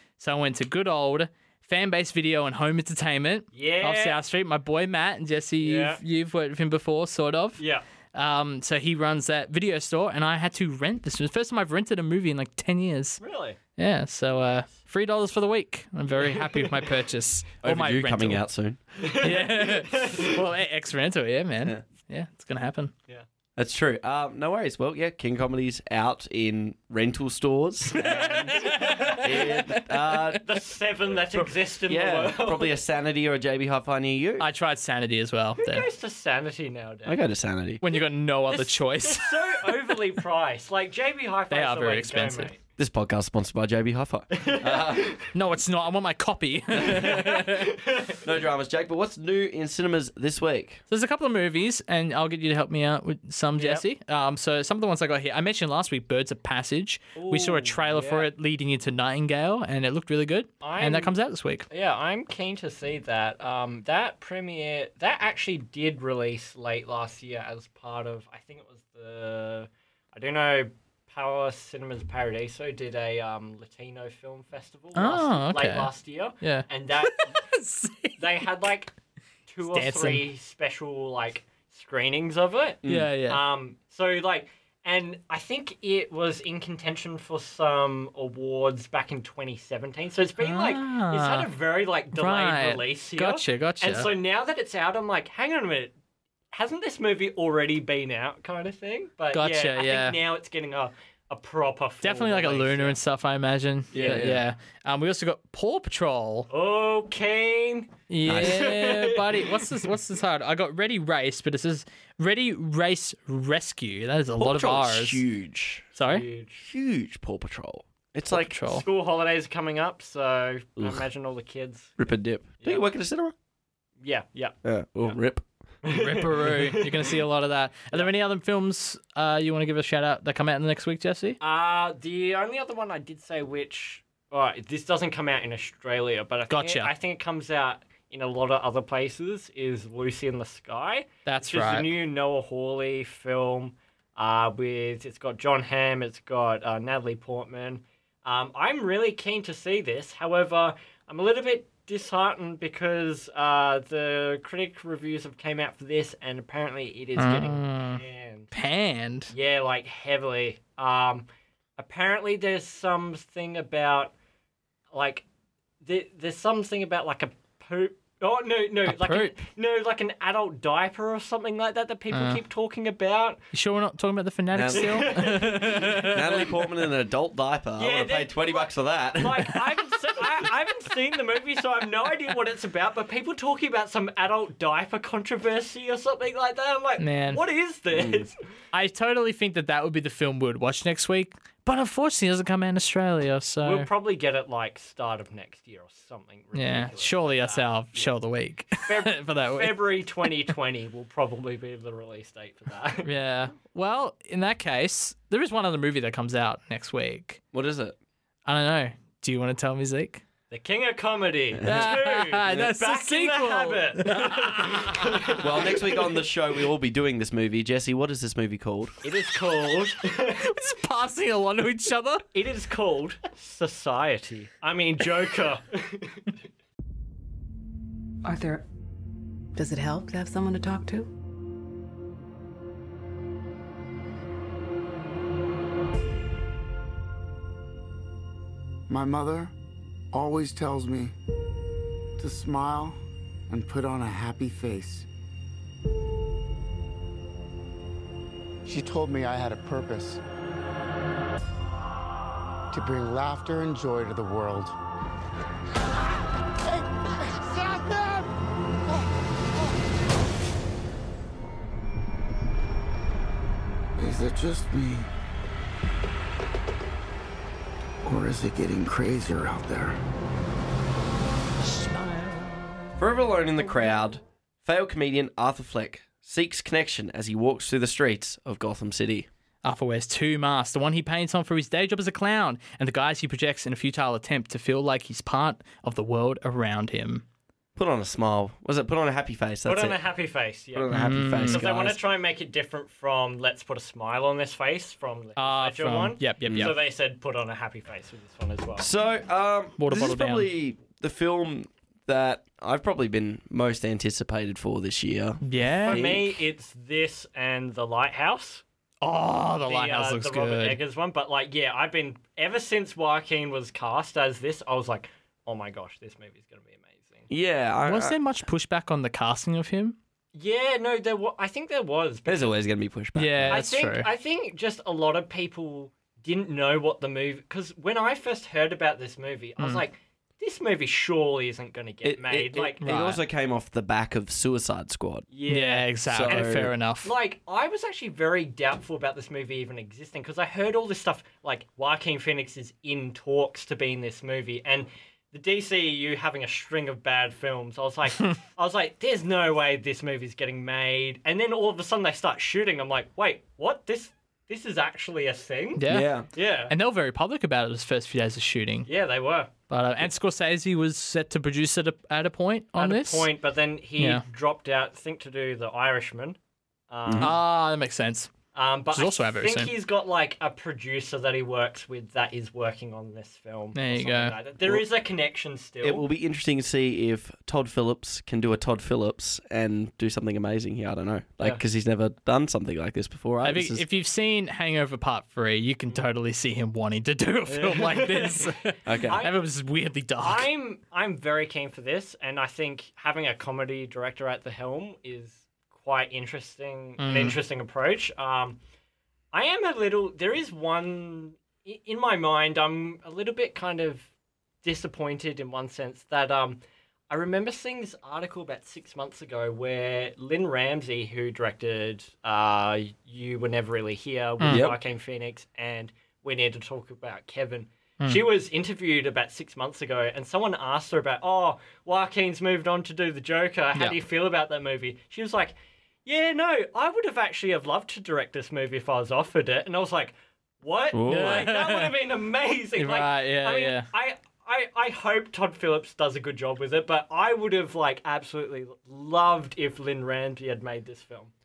So I went to good old fan base video and home entertainment off Yeah. South Street. My boy Matt and Jesse, Yeah. you've you've worked with him before, sort of. Yeah. Um, so he runs that video store, and I had to rent this. It was the first time I've rented a movie in like ten years. Really? Yeah, so uh, three dollars for the week. I'm very happy with my purchase or my Overdue rental. coming out soon. Yeah. well, ex rental, yeah, man. Yeah. it's gonna happen. That's true. Um, no worries. Well, yeah, King Comedy's out in rental stores. and in, uh, The seven that exist in yeah, the world. probably a Sanity or a JB Hi-Fi near you. I, I tried Sanity as well. Who there. goes to sanity nowadays? go to Sanity. When you got no other choice. It's so overly priced. Like JB Hi-Fi. They are the very way to go, expensive. mate. This podcast is sponsored by JB Hi-Fi. no, it's not. I want my copy. no dramas, Jake. But what's new in cinemas this week? There's a couple of movies, and I'll get you to help me out with some, Jesse. Um, so some of the ones I got here, I mentioned last week, Birds of Passage. we saw a trailer for it leading into Nightingale, and it looked really good. And that I'm- comes out this week. Yeah, I'm keen to see that. Um, that premiere that actually did release late last year as part of I think it was the I don't know Power Cinemas Paradiso did a um, Latino film festival last, Oh, late okay. last year. Yeah. and that they had like two or Dancing. three special like screenings of it. Yeah, yeah. Um, so like, and I think it was in contention for some awards back in 2017. So it's been like it's had Ah, a very like delayed right. release here. Gotcha, gotcha. And so now that it's out, I'm like, hang on a minute. Hasn't this movie already been out, kind of thing? But Gotcha, yeah, I yeah. think now it's getting a, a proper full Definitely like a release, Luna and stuff, I imagine. Yeah, But yeah. Um, we also got Paw Patrol. yeah. Oh, Kane. Yeah, buddy. What's this? What's this hard? I got Ready Race, but it says Ready Race Rescue. That is a lot of Paw Patrol's R's. huge, Sorry. Oh. huge Paw Patrol. It's like Patrol. School holidays are coming up, so I imagine all the kids. rip and dip. Do you work at a cinema? Yeah, yeah. Yeah. Or rip. Ripperoo. You're going to see a lot of that. Are there any other films uh, you want to give a shout out that come out in the next week, Jesse? Uh the only other one I did say which all right, this doesn't come out in Australia, but I think Gotcha. it, I think it comes out in a lot of other places is Lucy in the Sky. That's which is right. a new Noah Hawley film uh with it's got John Hamm, it's got uh, Natalie Portman. Um I'm really keen to see this. However, I'm a little bit disheartened because uh the critic reviews have came out for this and apparently it is getting Mm. panned. Panned. Yeah, like heavily. Um, apparently there's something about like there, there's something about like a poop. Oh no, no, A like an- poop? Uh. no, like an adult diaper or something like that that people keep talking about. You sure we're not talking about the Now- fanatic still? Natalie Portman in an adult diaper. I Yeah, want to pay that- twenty bucks for that. Like I haven't, se- I, I haven't seen the movie, so I have no idea what it's about. But people talking about some adult diaper controversy or something like that. I'm like, Man. what is this? I totally think that that would be the film we would watch next week, but unfortunately, it doesn't come out in Australia. So We'll probably get it like start of next year or something. yeah, ridiculous surely like that's that. our show of the week Feb- for that week. February 2020 will probably be the release date for that. Yeah. Well, in that case, there is one other movie that comes out next week. what is it? I don't know. Do you want to tell me, Zeke? The King of Comedy. Two. That's the Back sequel. in the habit. Well, next week on the show, we will be doing this movie. Jesse, what is this movie called? it is called. It's passing along to each other. It is called Society. I mean Joker. Arthur, does it help to have someone to talk to? My mother always tells me to smile and put on a happy face. She told me I had a purpose to bring laughter and joy to the world. Stop them! Is it just me? Or is it getting crazier out there? Forever alone in the crowd, failed comedian Arthur Fleck seeks connection as he walks through the streets of Gotham City. Arthur wears two masks the one he paints on for his day job as a clown, and the guys he projects in a futile attempt to feel like he's part of the world around him. Put on a smile. Was it put on a happy face? That's Put on it. a happy face. put on Yeah. a happy face, Because they want to guys. try and make it different from "Let's put a smile on this face" from the Ah, Ledger from- one. yep, yep, So yep. they said put on a happy face with this one as well. So, um, Water this is bottle down. probably the film that I've probably been most anticipated for this year. Yeah. For me, it's this and the lighthouse. Oh, the lighthouse uh, looks the Robert good. Eggers one. But like, yeah, I've been ever since Joaquin was cast as this, I was like, oh my gosh, this movie's gonna be amazing. Yeah, I, Was I- there much pushback on the casting of him? Yeah, no, there. Wa- I think there was. but there's always going to be pushback. Yeah, I that's think true. I think just a lot of people didn't know what the movie because when I first heard about this movie, Hmm. I was like, this movie surely isn't gonna get It, made. it- like, it also came off the back of Suicide Squad. yeah, exactly. So- Fair enough. Like, I was actually very doubtful about this movie even existing because I heard all this stuff like Joaquin Phoenix is in talks to be in this movie and the DCEU having a string of bad films. I was like, I was like, there's no way this movie's getting made. And then all of a sudden they start shooting. I'm like, wait, what? This this is actually a thing? yeah. yeah. Yeah. And they were very public about it those first few days of shooting. yeah, they were. But uh, and Scorsese was set to produce it at a point on At a this. point, but then he Yeah. dropped out, I think to do The Irishman. Um, Ah, that makes sense. Um, but Which is also I out very think soon. he's got like a producer that he works with that is working on this film. There or you something go. Like that. There is a connection still. It will be interesting to see if Todd Phillips can do a Todd Phillips and do something amazing here. I don't know, like Yeah. because he's never done something like this before. Right? I think This is- if you've seen Hangover Part Three, you can totally see him wanting to do a film like this. okay, I- that was weirdly dark. I'm I'm very keen for this, and I think having a comedy director at the helm is quite interesting. An interesting approach. Um, I am a little. There is one i- in my mind. I'm a little bit kind of disappointed in one sense that um, I remember seeing this article about six months ago where Lynn Ramsey, who directed uh, "You Were Never Really Here" with Yep. Joaquin Phoenix, and "We Need to Talk About Kevin." Hmm. She was interviewed about six months ago, and someone asked her about, "Oh, Joaquin's moved on to do the Joker. How Yeah. do you feel about that movie?" She was like, "Yeah, no, I would have actually have loved to direct this movie if I was offered it." And I was like, "What? Ooh. Like, that would have been amazing!" Like, Right, yeah, I mean, yeah. I, I, I hope Todd Phillips does a good job with it, but I would have like absolutely loved if Lynn Ramsey had made this film.